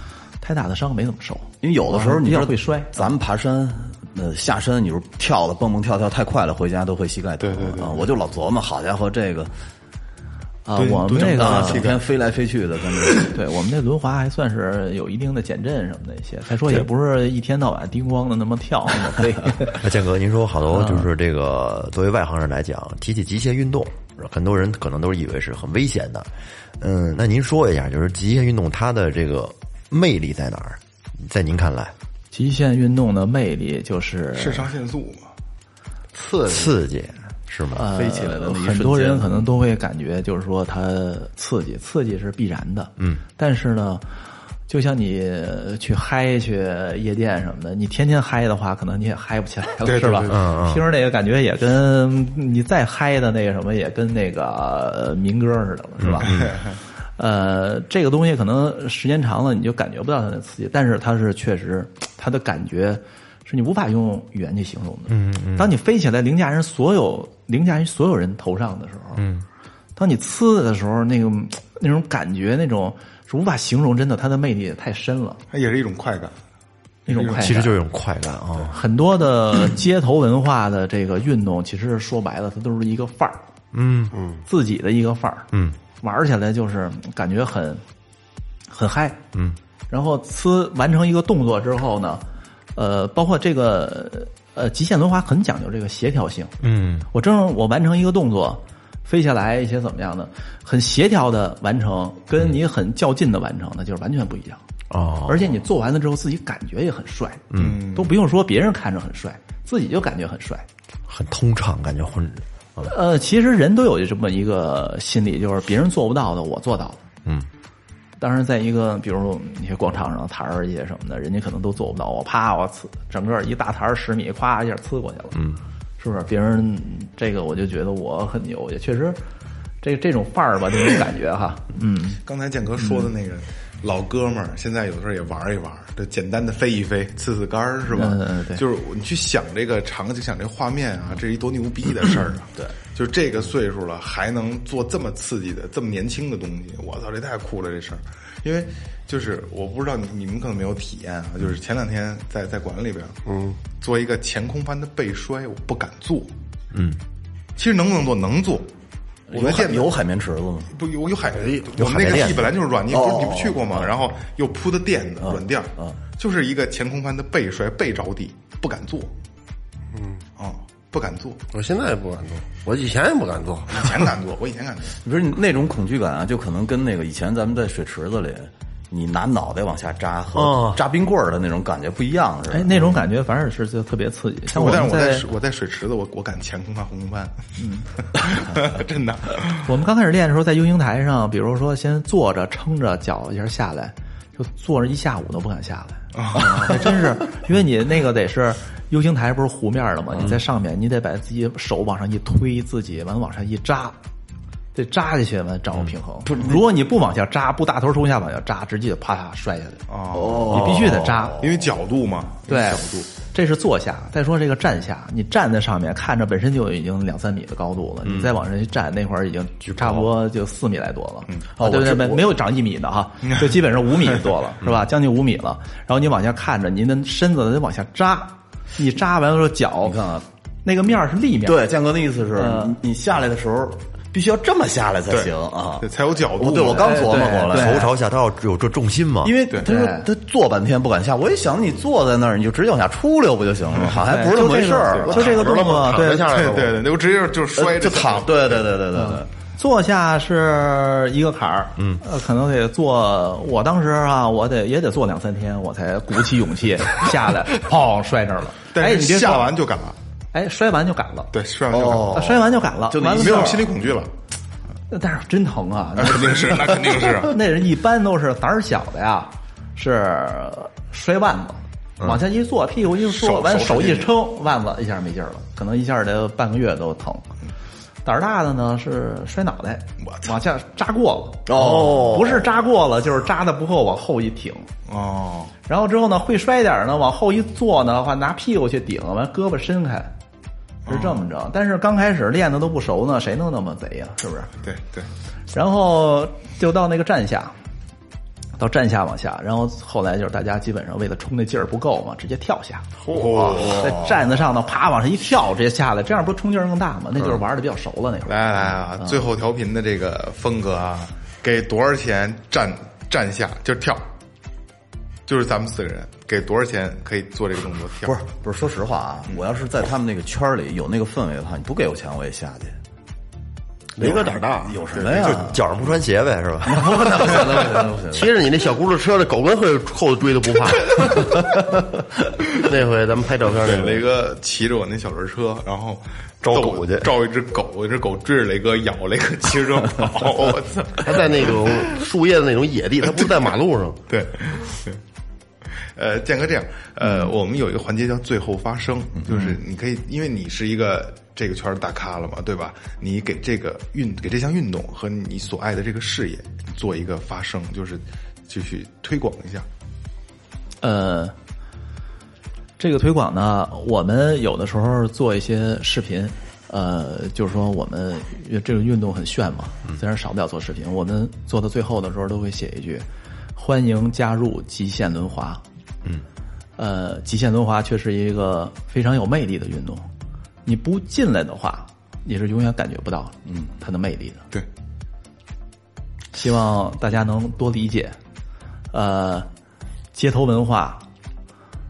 太大的伤没怎么受，因为有的时候你比知道较啊会摔。咱们爬山，呃，下山有时候跳的蹦蹦跳跳太快了，回家都会膝盖对疼。对对啊我就老琢磨，好家伙，这个啊，蹲我们蹲这啊个整天飞来飞去的，跟着。 对我们这轮滑还算是有一定的减震什么的一些，再说也不是一天到晚叮咣的那么跳，可 以。那建哥，您说好嗯多就是这个作为外行人来讲，提起极限运动，很多人可能都以为是很危险的。嗯，那您说一下，就是极限运动它的这个魅力在哪儿？在您看来，极限运动的魅力就是肾上腺素嘛，刺激刺激是吗？呃飞起来的那一很多瞬间人可能都会感觉就是说它刺激，刺激是必然的。嗯，但是呢，就像你去嗨去夜店什么的，你天天嗨的话，可能你也嗨不起来了，对对是吧？对嗯嗯听着那个感觉也跟你再嗨的那个什么，也跟那个呃民歌似的了，是吧？嗯 呃，这个东西可能时间长了你就感觉不到它的刺激，但是它是确实它的感觉是你无法用语言去形容的。嗯嗯。当你飞起来凌驾人所有凌驾于所有人头上的时候，嗯，当你呲的时候，那个那种感觉，那种是无法形容，真的，它的魅力太深了，它也是一种快感。那种快感。哎其实就是一种快感啊、哦很多的街头文化的这个运动，其实说白了，它都是一个范儿，嗯嗯，自己的一个范儿，嗯，玩起来就是感觉很很嗨，嗯，然后呲完成一个动作之后呢，呃，包括这个呃极限轮滑很讲究这个协调性，嗯，我正我完成一个动作。飞下来一些怎么样的，很协调的完成，跟你很较劲的完成，那就是完全不一样。哦，而且你做完了之后，自己感觉也很帅，嗯，都不用说别人看着很帅，自己就感觉很帅。很通畅，感觉混。啊呃，其实人都有这么一个心理，就是别人做不到的，我做到了。嗯，当然，在一个比如一些广场上台儿一些什么的，人家可能都做不到，我啪，我呲，整个一大台儿十米，咵一下呲过去了。嗯，是不是？别人这个我就觉得我很牛，也确实，这这种范儿吧，这种感觉哈，嗯。刚才建哥说的那个老哥们儿，现在有时候也玩一玩，这简单的飞一飞，刺刺杆儿是吧？嗯嗯嗯对就是你去想这个场景，想这个画面啊，这是一多牛逼的事儿啊！对，就是这个岁数了，还能做这么刺激的、这么年轻的东西，我操，这太酷了这事儿！因为就是我不知道你你们可能没有体验啊，就是前两天在在馆里边，嗯，做一个前空翻的背摔，我不敢做，嗯，其实能不能做？能做。我有们海店有海绵池子吗？不有有海绵，有我海们绵那个垫子地本来就是软，泥，不是哦你不去过吗？然后又铺的垫子、软垫儿，就是一个前空翻的背摔，背着地，不敢坐，嗯啊，不敢坐，我现在也不敢做，我以前也不敢做。以前敢坐，我以前敢坐，你说你那种恐惧感啊，就可能跟那个以前咱们在水池子里，你拿脑袋往下扎和哦扎冰棍儿的那种感觉不一样，是吧？哎，那种感觉反正是就特别刺激。像我但们是我在在水我在水池子，我我敢前空翻、后空翻， 真的，我们刚开始练的时候，在 U 型台上，比如说先坐着撑着脚一下下来，就坐着一下午都不敢下来，啊、还真是，因为你那个得是 U 型台不是弧面的嘛，你在上面，你得把自己手往上一推，自己完了往上一扎。得扎下去，完了掌握平衡。嗯不，如果你不往下扎，不大头冲下往下扎，直接就啪嗒摔下去。哦，你必须得扎。啊因为角度嘛，对角度，，这是坐下。再说这个站下，你站在上面看着本身就已经两三米的高度了，你再往上去站，那会儿已经差不多就四米来多了。嗯，哦哦，对我对知对，我没有长一米的哈，就基本上五米多了，是吧？将近五米了。然后你往下看着，您的身子得往下扎，你扎完了之后脚，你看啊，那个面儿是立面，，对，建哥的意思是、嗯你你下来的时候必须要这么下来才行啊对，哎才有角度嘛。对，我刚琢磨过哎来，头朝下，它要有这重心嘛？因为对他哎说他坐半天不敢下，我一想你坐在那儿，你就直接往下出溜不就行了吗？好像还不是那么回事儿，就这个动啊作，躺对着，下来对了，对对，我直接就摔呃着就躺，对对对对对对。坐下是一个坎儿，嗯，呃，可能得坐。我当时啊，我得也得坐两三天，我才鼓起勇气下来，砰摔那儿了。但哎，是你别说下完，就敢了，哎，摔完就赶了，对，摔完就敢了，啊摔完就赶了，就你完了没之后有心理恐惧了，那但是真疼啊！那肯定是，那肯定 是。啊 那人一般都是胆儿小的呀，是摔腕子，往前一坐，屁股一嗯坐，手完手手指一撑，腕子一下没劲儿了，可能一下得半个月都疼。胆儿大的呢是摔脑袋，往下扎过了哦不是扎过了，就是扎的不够，往后一挺。哦，然后之后呢，会摔点儿呢，往后一坐呢，话拿屁股去顶，完胳膊伸开，是这么着。但是刚开始练的都不熟呢，谁能那么贼呀、是不是？对对，然后就到那个站下，到站下往下，然后后来就是大家基本上为了冲那劲儿不够嘛，直接跳下，哦，在站子上呢，啪往上一跳，直接下来，这样不冲劲儿更大吗？那就是玩的比较熟了那会儿。来来啊，最后调频的这个风格啊，给多少钱站站下就跳，就是咱们四个人给多少钱可以做这个动作跳？不是不是，说实话啊，我要是在他们那个圈儿里有那个氛围的话，你不给我钱我也下去。雷哥胆儿大，有什么呀？就 脚上不穿鞋呗，是吧？ 不能不行那不行那 不行，骑着你那小轱辘车的狗跟后后头追都不怕。那回咱们拍照片对，那雷回，哥骑着我那小轮车，然后招逗狗去照一只狗，一只狗追着雷哥咬，雷哥骑着车跑， 我操！他在那种树叶的那种野地，他不是在马路上。 对，对，呃，建哥这样，呃，我们有一个环节叫最后发声，就是你可以，因为你是一个这个圈儿的大咖了嘛，对吧？你给这个运给这项运动和你所爱的这个事业做一个发声，就是继续推广一下。呃，这个推广呢，我们有的时候做一些视频，呃，就是说我们这个运动很炫嘛，虽然少不了做视频，我们做到最后的时候都会写一句：“欢迎加入极限轮滑。”嗯，呃，极限轮滑却是一个非常有魅力的运动，你不进来的话，你是永远感觉不到嗯它的魅力的。对，希望大家能多理解。呃，街头文化，